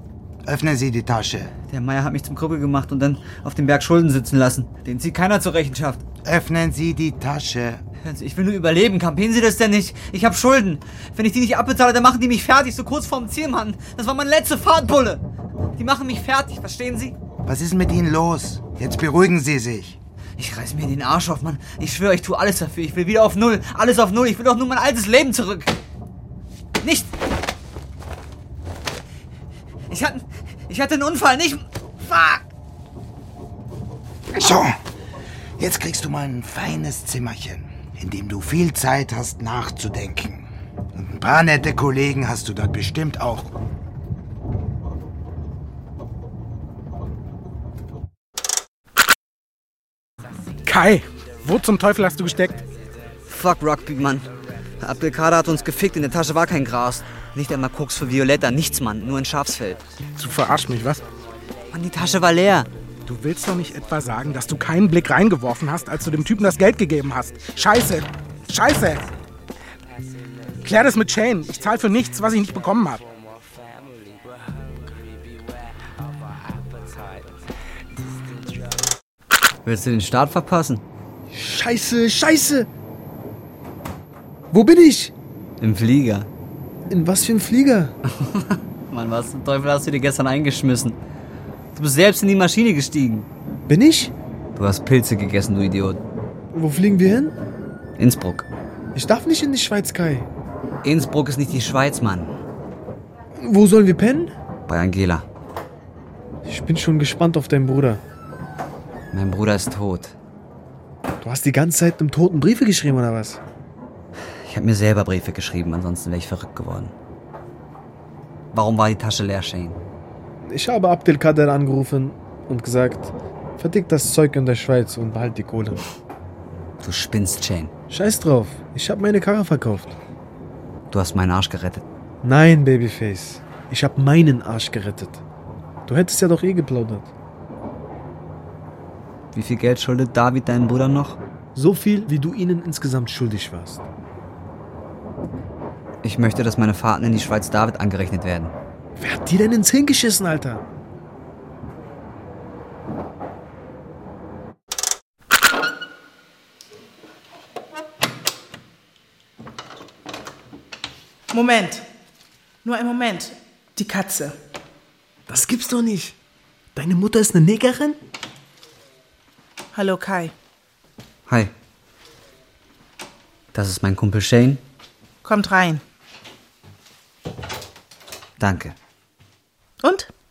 Öffnen Sie die Tasche. Der Meier hat mich zum Krüppel gemacht und dann auf dem Berg Schulden sitzen lassen. Den zieht keiner zur Rechenschaft. Also, Öffnen Sie die Tasche. Ich will nur überleben. Kampien Sie das denn nicht? Ich habe Schulden. Wenn ich die nicht abbezahle, dann machen die mich fertig. So kurz vorm Ziel, Mann. Das war meine letzte Fahrt, Bulle. Die machen mich fertig, verstehen Sie? Was ist mit Ihnen los? Jetzt beruhigen Sie sich. Ich reiß mir den Arsch auf, Mann. Ich schwöre, ich tue alles dafür. Ich will wieder auf Null. Alles auf Null. Ich will doch nur mein altes Leben zurück. Nicht. Ich hatte, ich hatte einen Unfall. Nicht. Fuck. So, jetzt kriegst du mal ein feines Zimmerchen, in dem du viel Zeit hast nachzudenken. Und ein paar nette Kollegen hast du dort bestimmt auch. Kai, wo zum Teufel hast du gesteckt? Fuck Rugby, Mann. Abdelkader hat uns gefickt. In der Tasche war kein Gras. Nicht einmal Koks für Violetta. Nichts, Mann. Nur ein Schafsfell. Du verarsch mich, was? Mann, die Tasche war leer. Du willst doch nicht etwa sagen, dass du keinen Blick reingeworfen hast, als du dem Typen das Geld gegeben hast. Scheiße. Scheiße. Klär das mit Shane. Ich zahle für nichts, was ich nicht bekommen habe. Willst du den Start verpassen? Scheiße, scheiße! Wo bin ich? Im Flieger. In was für ein Flieger? Mann, was zum Teufel hast du dir gestern eingeschmissen? Du bist selbst in die Maschine gestiegen. Bin ich? Du hast Pilze gegessen, du Idiot. Wo fliegen wir hin? Innsbruck. Ich darf nicht in die Schweiz, Kai. Innsbruck ist nicht die Schweiz, Mann. Wo sollen wir pennen? Bei Angela. Ich bin schon gespannt auf deinen Bruder. Mein Bruder ist tot. Du hast die ganze Zeit einem Toten Briefe geschrieben, oder was? Ich habe mir selber Briefe geschrieben, ansonsten wäre ich verrückt geworden. Warum war die Tasche leer, Shane? Ich habe Abdelkader angerufen und gesagt, verdick das Zeug in der Schweiz und behalt die Kohle. Du spinnst, Shane. Scheiß drauf, ich habe meine Karre verkauft. Du hast meinen Arsch gerettet. Nein, Babyface, ich habe meinen Arsch gerettet. Du hättest ja doch eh geplaudert. Wie viel Geld schuldet David deinem Bruder noch? So viel, wie du ihnen insgesamt schuldig warst. Ich möchte, dass meine Fahrten in die Schweiz David angerechnet werden. Wer hat dir denn ins Hingeschissen, Alter? Moment. Nur ein Moment. Die Katze. Das gibt's doch nicht. Deine Mutter ist eine Negerin? Hallo Kai. Hi. Das ist mein Kumpel Shane. Kommt rein. Danke. Und?